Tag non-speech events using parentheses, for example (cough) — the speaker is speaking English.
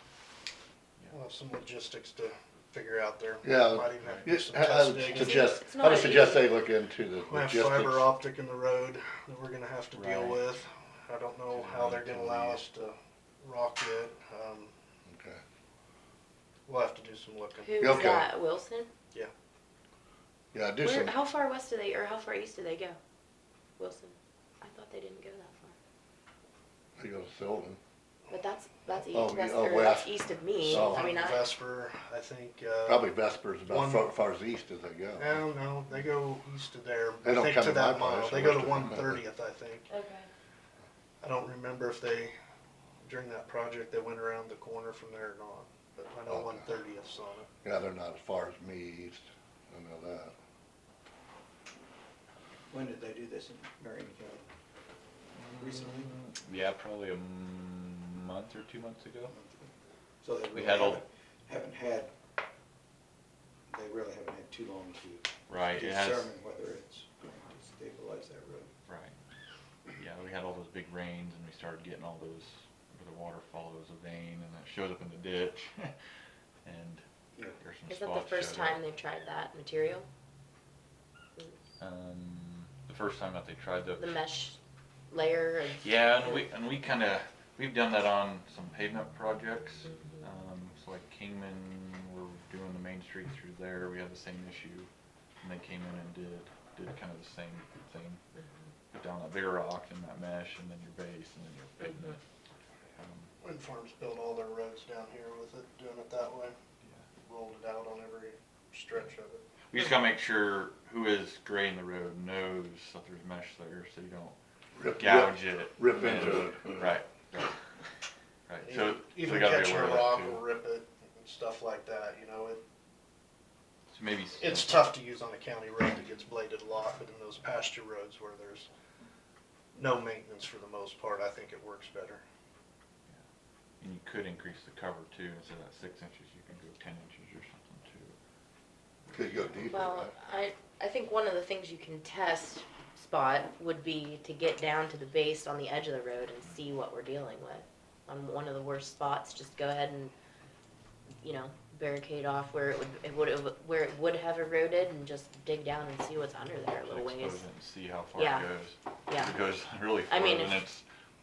We'll have some logistics to figure out there. Yeah. Might even have to do Yes, some I I test would digging. suggest, It's I not would suggest easy. they look into the We have fiber logistics. optic in the road that we're gonna have to deal Right. with. I don't know how they're gonna allow us to rock it. Um, Okay. we'll have to do some looking. Who's Okay. that, Wilson? Yeah, do Where, some, how far west do they, or how far east do they go? Wilson? I thought they didn't go that far. I go to Sylvan. But that's, that's east, Oh, you- that's, oh, or that's west. east of me, So- I mean, I, Vesper, I think, uh. Probably Vesper's about One- Um, far, far as east as they go. No, no, they go east of there. They I don't think come to to my that mile. place, They I go wish to they one did. thirtieth, I think. okay, I don't remember if they, during that project, they went around the corner from there or not. But I know Okay. one thirtieth's on it. Yeah, they're not as far as me east, I know that. When did they do this in Marion County? Recently? Yeah, probably a m- month or two months ago. So they We really had all- haven't, haven't had, they really haven't had too long to Right, it has, determine whether it's going to stabilize that road. right. Yeah, we had all those big rains and we started getting all those, where the water follows a vein and it shows up in the ditch. (laughs) And Yeah. there's some is that the spots first showed up. time they've tried that material, Um, the first time that they tried the the, mesh layer of? yeah, and we, and we kinda, we've done that on some pavement projects. Mm-hmm. Um, so like Kingman, we're doing the main street through there, we had the same issue. And they came in and did, did kind of the same thing. Put down that bigger rock and that mesh and then your base and then your Mm-hmm. pavement. Um, Wind farms built all their roads down here with it, doing it that way. Rolled it out on every stretch of it. We just gotta make sure who is grading the road knows that there's mesh there, so you don't Rip- gouge it. Rip into it. Right, right, right, so. so we Even gotta be catching aware a of that rock too. will rip it and stuff like that, you know, it, So maybe. it's tough to use on a county road that gets bladed a lot, but in those pasture roads where there's no maintenance for the most part, I think it works better. And you could increase the cover too, instead of that six inches, you can go ten inches or something too. Could go deeper, Well, right? I, I think one of the things you can test spot would be to get down to the base on the edge of the road and see what we're dealing with. On one of the worst spots, just go ahead and, you know, barricade off where it would, it would, where it would have eroded and just dig down and see what's under there a So little expose ways, it and See how far Yeah. it goes. (laughs) yeah. If it goes really I far, mean, then if- it's,